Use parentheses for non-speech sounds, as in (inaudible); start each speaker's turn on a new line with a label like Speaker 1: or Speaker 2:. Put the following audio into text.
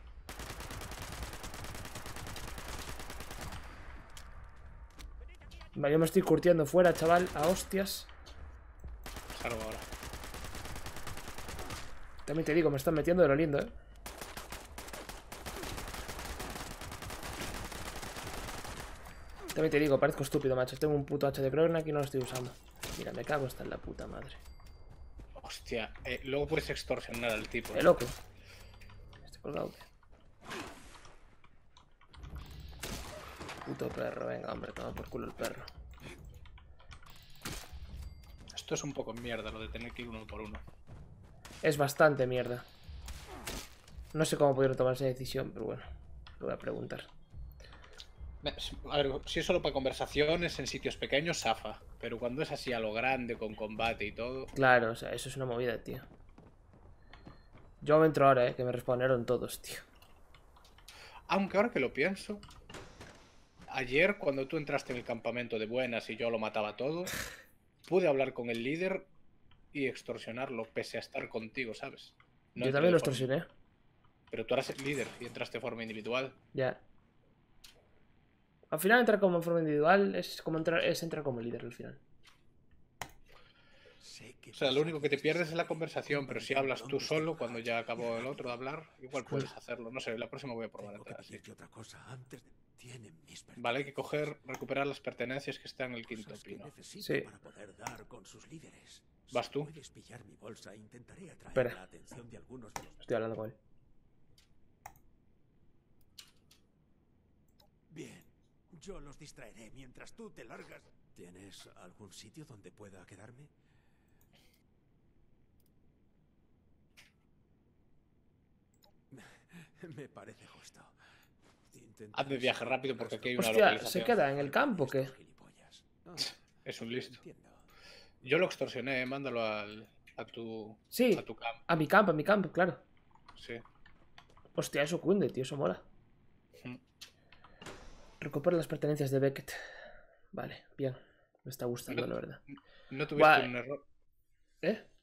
Speaker 1: Va, Yo me estoy curtiendo fuera, chaval, a hostias.
Speaker 2: Salgo ahora.
Speaker 1: También te digo, me están metiendo de lo lindo, ¿eh? También te digo, parezco estúpido, macho. Tengo un puto H de Kronak y no lo estoy usando. Mira, me cago hasta en la puta madre.
Speaker 2: Hostia, eh, luego puedes extorsionar al tipo.
Speaker 1: ¡Eh, loco! Estoy colgado. ¿qué? Puto perro, venga, hombre, toma por culo el perro.
Speaker 2: Esto es un poco mierda lo de tener que ir uno por uno.
Speaker 1: Es bastante mierda. No sé cómo pudieron tomar esa decisión, pero bueno, lo voy a preguntar.
Speaker 2: A ver, si es solo para conversaciones en sitios pequeños, zafa. Pero cuando es así a lo grande, con combate y todo.
Speaker 1: Claro, o sea, eso es una movida, tío. Yo me entro ahora, eh, que me respondieron todos, tío.
Speaker 2: Aunque ahora que lo pienso. Ayer, cuando tú entraste en el campamento de buenas y yo lo mataba todo, (laughs) pude hablar con el líder y extorsionarlo, pese a estar contigo, ¿sabes? No
Speaker 1: Yo también lo
Speaker 2: forma-
Speaker 1: extorsioné.
Speaker 2: Pero tú eras el líder y entraste de forma individual.
Speaker 1: Ya. Al final entrar como en forma individual es como entrar, es entrar como líder al final.
Speaker 3: Sé que
Speaker 2: O sea, lo único que te pierdes es la conversación, pero si hablas tú solo cuando ya acabó el otro de hablar, igual puedes
Speaker 1: Claro.
Speaker 2: hacerlo. No sé, la próxima voy a probar Vale, hay que coger, recuperar las pertenencias que están en el quinto pino.
Speaker 1: Sí.
Speaker 3: para poder dar con sus líderes.
Speaker 2: ¿Vas tú?
Speaker 3: Puedes pillar mi bolsa, intentaré atraer
Speaker 1: Espera.
Speaker 3: la atención de algunos de los...
Speaker 1: Estoy hablando con él.
Speaker 3: Bien, yo los distraeré mientras tú te largas. ¿Tienes algún sitio donde pueda quedarme? (laughs) Me parece justo.
Speaker 2: Haz de viaje rápido porque aquí hay una
Speaker 1: Hostia, ¿se queda en el campo o qué? (laughs)
Speaker 2: Es un listo. Yo lo extorsioné, eh, mándalo al, a tu,
Speaker 1: Sí,
Speaker 2: a tu camp.
Speaker 1: a mi campo, a mi campo, claro.
Speaker 2: Sí.
Speaker 1: Hostia, eso cunde, tío, eso mola.
Speaker 2: Ujú.
Speaker 1: Recupera las pertenencias de Beckett. Vale, bien. Me está gustando, la verdad.
Speaker 2: No tuviste
Speaker 1: Guay.
Speaker 2: un error.
Speaker 1: ¿Eh?